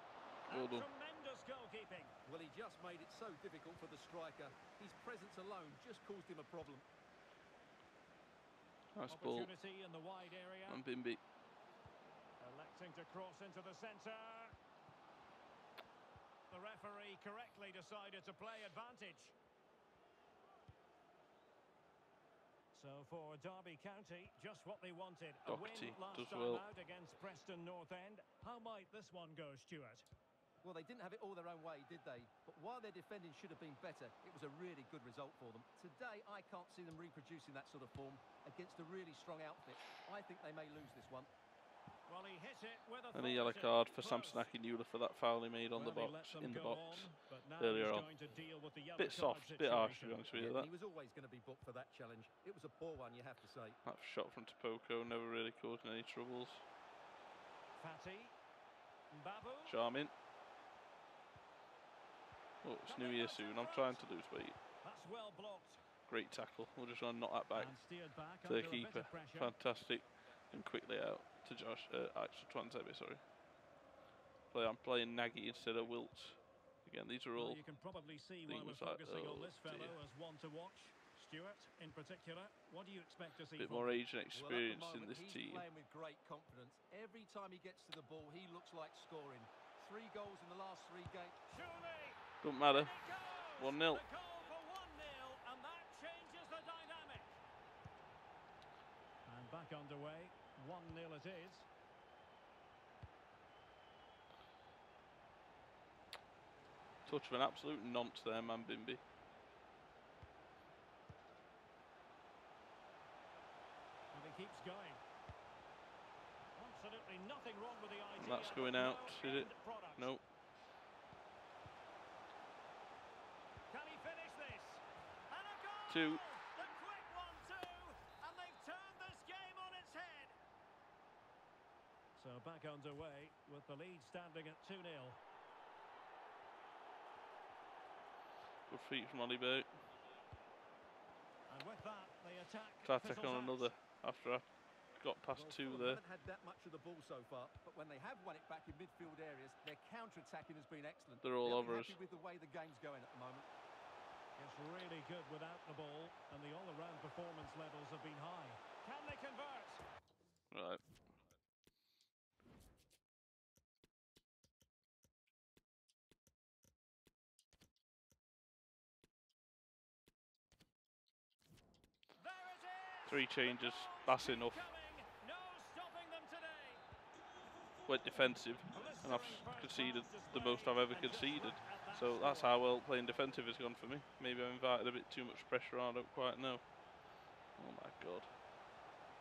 Well. Tremendous goalkeeping. Well, he just made it so difficult for the striker. His presence alone just caused him a problem. Nice ball. In the wide area. And Bimby to cross into the centre. The referee correctly decided to play advantage. So for Derby County, just what they wanted. Doherty a win last time well. out against Preston North End. How might this one go, Stuart? Well, they didn't have it all their own way, did they? But while their defending should have been better, it was a really good result for them. Today, I can't see them reproducing that sort of form against a really strong outfit. I think they may lose this one. And a yellow card for Samson Akinula for that foul he made on well, the box, in the box on, earlier on. Bit soft, bit harsh to be honest with you. That. He was always going to be booked for that challenge. It was a poor one, you have to say. That shot from Topoko never really caused any troubles. Fatty, Babu. Charming. Oh, it's New Year soon. I'm trying to lose weight. That's well blocked. Great tackle. We're just going to knock that back, back to the keeper. Fantastic and quickly out to Josh, uh, actually Twanzebe, sorry. Play, I'm playing Nagy instead of Wilt. Again, these are all. Well, you can probably see why we're focusing like, oh, on this fellow dear. as one to watch. Stuart, in particular, what do you expect to see? A bit more age and experience well, in this he's team. playing with great confidence. Every time he gets to the ball, he looks like scoring. Three goals in the last three games. Surely. Doesn't matter. One 0 And back underway. 1-0 it is. Touch of an absolute nonce there, man, Bimby. And he keeps going. Absolutely nothing wrong with the idea. And that's going out, no is it? Product. No. Can he finish this? And a goal! Two. So back underway with the lead standing at 2-0. Good feet from Ollie Burke. And with that, the attack Try to take on another after I got past Well, two Fulham there. haven't had that much of the ball so far, but when they have won it back in midfield areas, their counter-attacking has been excellent. They're all They'll over happy us. with the way the game's going at the moment. It's really good without the ball, and the all-around performance levels have been high. Can they convert? Right. There it is! Three changes. That's enough. Coming. No stopping them today. Went defensive, and I've conceded the most I've ever conceded. So that's how well playing defensive has gone for me. Maybe I invited a bit too much pressure on. I don't quite know. Oh my god.